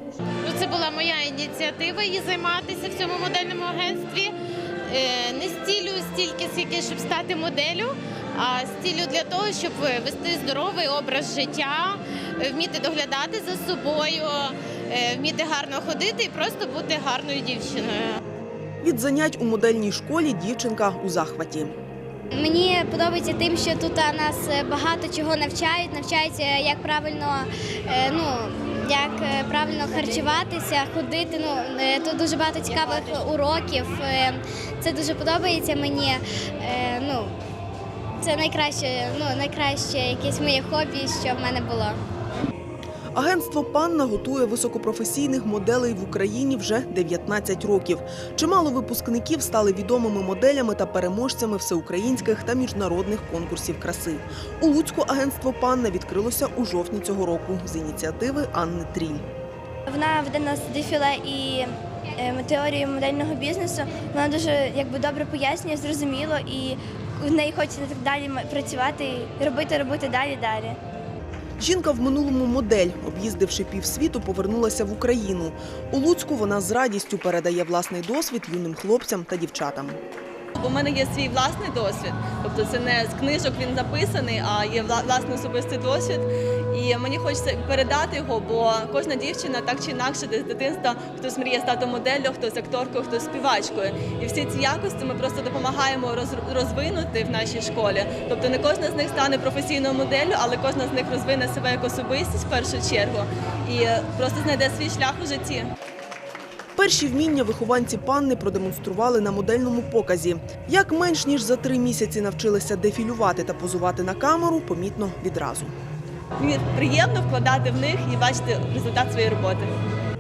Ну, це була моя ініціатива її займатися в цьому модельному агентстві. Е, Не стілю стільки, скільки, щоб стати моделлю, а стілю для того, щоб вести здоровий образ життя, е, вміти доглядати за собою, е, вміти гарно ходити і просто бути гарною дівчиною. Від занять у модельній школі дівчинка у захваті. Мені подобається тим, що тут нас багато чого навчають. Навчають, е, як правильно, е, ну, як правильно харчуватися, ходити. Ну, тут дуже багато цікавих уроків. Це дуже подобається мені. Ну, це найкраще, ну, найкраще якесь моє хобі, що в мене було. Агентство Панна готує високопрофесійних моделей в Україні вже 19 років. Чимало випускників стали відомими моделями та переможцями всеукраїнських та міжнародних конкурсів краси. У Луцьку агентство Панна відкрилося у жовтні цього року з ініціативи Анни Тріль. Вона веде нас дефіле і е, теорію модельного бізнесу. Вона дуже якби добре пояснює, зрозуміло, і в неї хочеться так далі працювати, і робити, робити далі, далі. Жінка в минулому модель, об'їздивши півсвіту, повернулася в Україну. У Луцьку вона з радістю передає власний досвід юним хлопцям та дівчатам. У мене є свій власний досвід, тобто це не з книжок він записаний, а є власний особистий досвід. І мені хочеться передати його, бо кожна дівчина так чи інакше десь з дитинства хтось мріє стати моделлю, хтось акторкою, хтось співачкою. І всі ці якості ми просто допомагаємо роз- розвинути в нашій школі. Тобто не кожна з них стане професійною моделлю, але кожна з них розвине себе як особистість в першу чергу і просто знайде свій шлях у житті. Перші вміння вихованці панни продемонстрували на модельному показі. Як менш ніж за три місяці навчилися дефілювати та позувати на камеру, помітно відразу. Мені приємно вкладати в них і бачити результат своєї роботи.